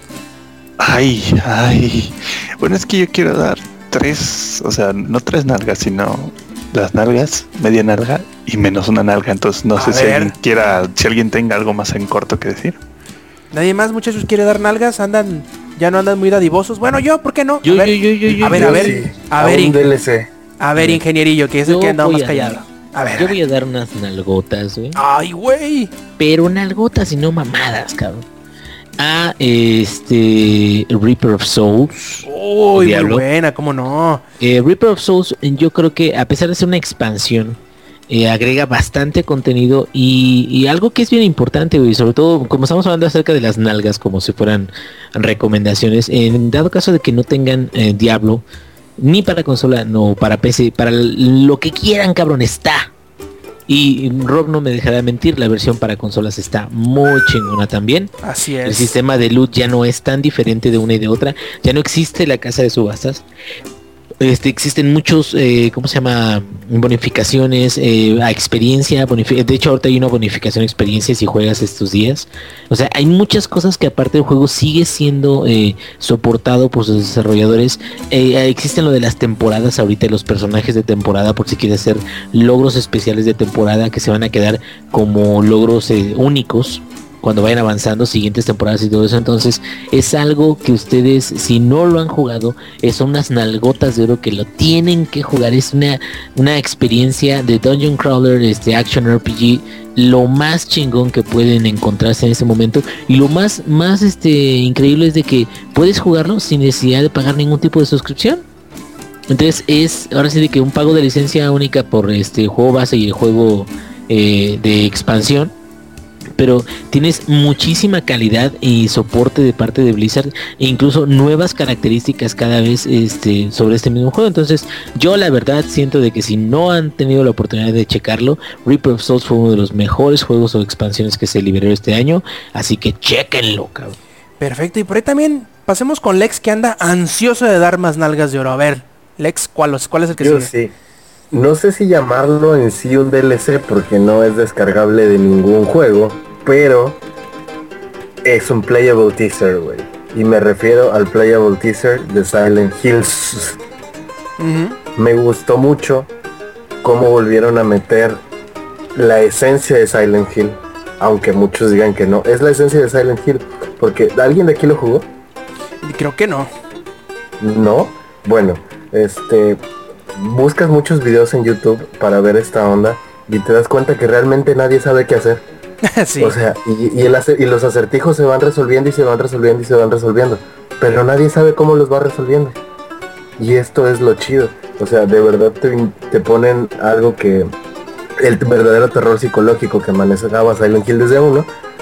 Ay, ay. Bueno, es que yo quiero dar tres, o sea, no tres nalgas, sino las nalgas, media nalga y menos una nalga. Entonces no A sé si ver. alguien quiera, si alguien tenga algo más en corto que decir. Nadie más, muchachos, quiere dar nalgas. Andan, ya no andan muy dadivosos. Bueno, yo, ¿por qué no? Yo, a ver, yo, yo, yo, yo, a ver, yo a ver, sí, a a ver, in- DLC. a ver, ingenierillo, que es el Yo que andaba voy más a callado. dar- A ver, a Yo ver. voy a dar unas nalgotas, güey. Ay, güey. Pero nalgotas y no mamadas, cabrón. A este Reaper of Souls. Uy, muy buena, cómo no. Eh, Reaper of Souls, yo creo que a pesar de ser una expansión, eh, agrega bastante contenido y, y algo que es bien importante, güey, sobre todo como estamos hablando acerca de las nalgas, como si fueran recomendaciones, en dado caso de que no tengan eh, Diablo, ni para consola, no para PC, para lo que quieran, cabrón, está. Y Rob no me dejará mentir, la versión para consolas está muy chingona también. Así El es. sistema de loot ya no es tan diferente de una y de otra. Ya no existe la casa de subastas. Este, existen muchos, eh, ¿cómo se llama? Bonificaciones eh, a experiencia. de hecho, ahorita hay una bonificación a experiencia si juegas estos días. O sea, hay muchas cosas que aparte del juego sigue siendo eh, soportado por sus desarrolladores. Eh, existen lo de las temporadas ahorita, los personajes de temporada, por si quieres hacer logros especiales de temporada que se van a quedar como logros eh, únicos cuando vayan avanzando siguientes temporadas y todo eso. Entonces es algo que ustedes si no lo han jugado son unas nalgotas de oro que lo tienen que jugar. Es una una experiencia de dungeon crawler este action RPG lo más chingón que pueden encontrarse en ese momento. Y lo más más este increíble es de que puedes jugarlo sin necesidad de pagar ningún tipo de suscripción. Entonces es ahora sí de que un pago de licencia única por este juego base y el juego eh, de expansión pero tienes muchísima calidad y soporte de parte de Blizzard e incluso nuevas características cada vez este sobre este mismo juego entonces yo la verdad siento de que si no han tenido la oportunidad de checarlo Reaper of Souls fue uno de los mejores juegos o expansiones que se liberó este año así que chequenlo cabrón Perfecto. Y por ahí también pasemos con Lex que anda ansioso de dar más nalgas de oro. A ver, Lex, ¿cuál, es- cuál es el que Yo sigue? sí. No sé si llamarlo en sí un DLC porque no es descargable de ningún juego, pero es un playable teaser, güey. Y me refiero al playable teaser de Silent Hills. Me gustó mucho cómo volvieron a meter la esencia de Silent Hill, aunque muchos digan que no. Es la esencia de Silent Hill, porque ¿alguien de aquí lo jugó? Creo que no. No. Bueno, este buscas muchos videos en YouTube para ver esta onda y te das cuenta que realmente nadie sabe qué hacer. O sea, y, y el y los acertijos se van resolviendo y se van resolviendo y se van resolviendo. Pero nadie sabe cómo los va resolviendo. Y esto es lo chido. O sea, de verdad te, te ponen algo que... El verdadero terror psicológico que manejaba Silent Hill desde uno.